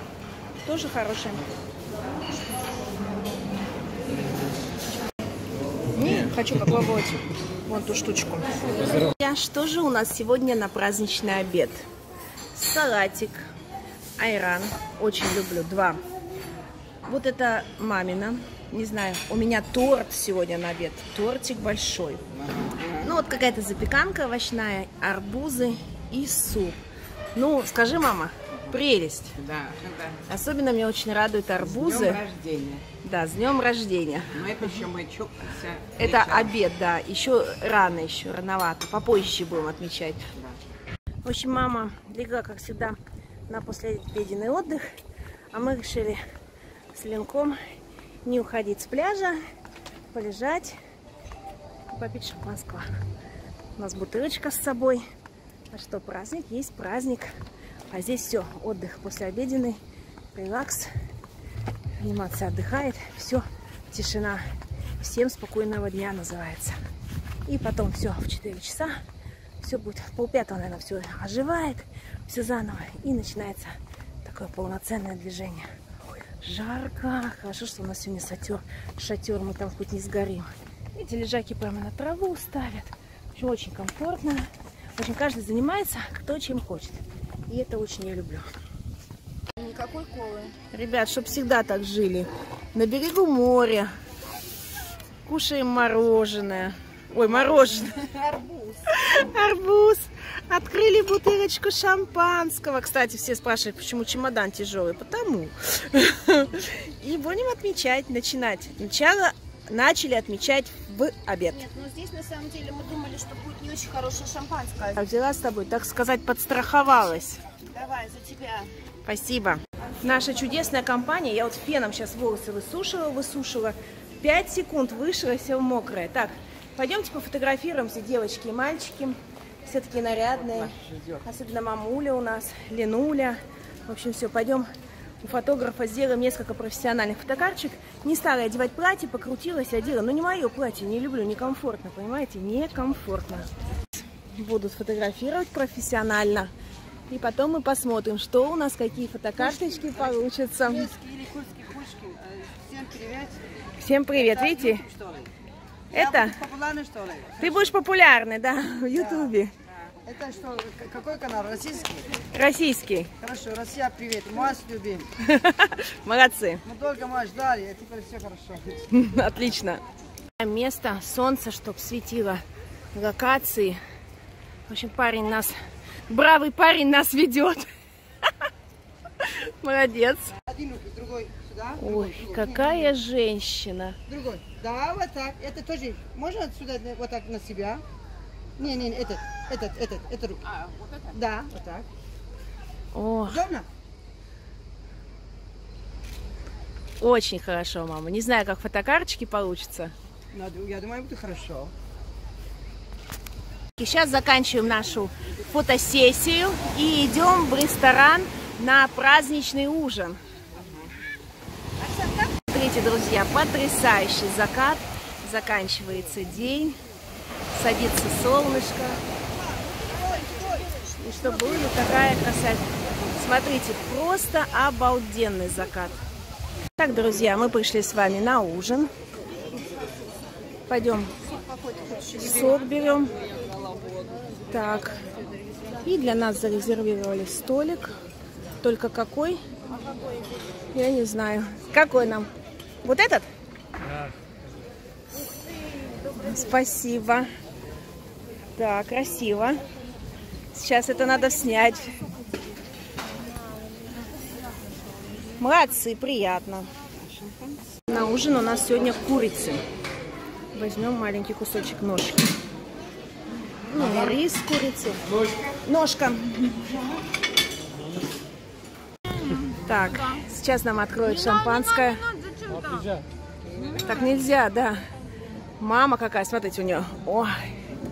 тоже хороший. Не, хочу попробовать вон ту штучку. Я, Что же у нас сегодня на праздничный обед? Салатик, айран, очень люблю, два. Вот это мамина, не знаю, у меня торт сегодня на обед, тортик большой. Ну вот какая-то запеканка овощная, арбузы и суп. Ну, скажи, мама, прелесть. Да, да. Особенно меня очень радуют С арбузы. днем рождения. Да, с днем рождения. Но это еще мы чокнемся. Это обед, да. Еще рано, еще рановато. Попозже будем отмечать. В общем, мама легла, как всегда, на послеобеденный отдых. А мы решили с Ленком не уходить с пляжа, полежать и попить шампанского. У нас бутылочка с собой. А что, праздник есть праздник. А здесь все, отдых послеобеденный, релакс. Анимация отдыхает. Все, тишина. Всем спокойного дня называется. И потом все в 4 часа. Все будет полпятого, наверное, все оживает. Все заново. И начинается такое полноценное движение. Ой, жарко. Хорошо, что у нас сегодня шатер. Шатер, мы там хоть не сгорим. Видите, лежаки прямо на траву ставят. В общем, очень комфортно. Общем, каждый занимается кто чем хочет. И это очень я люблю. Никакой колы. Ребят, чтоб всегда так жили. На берегу моря. Кушаем мороженое. Ой, мороженое. Арбуз. Арбуз. Открыли бутылочку шампанского. Кстати, все спрашивают, почему чемодан тяжелый. Потому. И будем отмечать, начинать. Начало начали отмечать в обед. Нет, ну здесь на самом деле мы думали, что будет не очень хорошее шампанское. А взяла с тобой, так сказать, подстраховалась. Давай, за тебя. Спасибо. Наша чудесная компания, я вот феном сейчас волосы высушила, высушила. Пять секунд вышла, все мокрое. Так, пойдемте пофотографируемся, девочки и мальчики. Все такие нарядные. Особенно мамуля у нас, Ленуля. В общем, все, пойдем у фотографа сделаем несколько профессиональных фотокарточек. Не стала одевать платье, покрутилась, одела. Но не мое платье, не люблю, некомфортно, понимаете? Некомфортно. Будут фотографировать профессионально. И потом мы посмотрим, что у нас, какие фотокарточки получатся. Всем привет. Всем привет, видите? Это ты будешь популярный, да, в Ютубе. Это что, какой канал? Российский? Российский. Хорошо, Россия, привет. Мы вас любим. Молодцы. Мы долго мы ждали, а теперь все хорошо. Отлично. Место, солнце, чтоб светило, локации. В общем, парень нас, бравый парень нас ведет. Молодец. Один руки, другой сюда. Ой, другой, другой. какая женщина. Другой. Да, вот так. Это тоже. Можно отсюда вот так на себя? Не, не, не, этот, этот, этот, это руки. А, вот это? Да, вот так. О, Удобно? очень хорошо, мама. Не знаю, как фотокарточки получатся. Надо, я думаю, будет хорошо. И сейчас заканчиваем нашу фотосессию и идем в ресторан на праздничный ужин. Смотрите, друзья, потрясающий закат. Заканчивается день, садится солнышко. И чтобы была такая красота. Смотрите, просто обалденный закат. Так, друзья, мы пришли с вами на ужин. Пойдем сок берем. Так. И для нас зарезервировали столик. Только какой? Я не знаю. Какой нам? Вот этот? Спасибо. Так, красиво. Сейчас это надо снять. Молодцы, приятно. На ужин у нас сегодня курицы. Возьмем маленький кусочек ножки. Ну, и рис с курицей. Ножка. Так, сейчас нам откроют шампанское. Так нельзя, да. Мама какая, смотрите, у нее. Ой,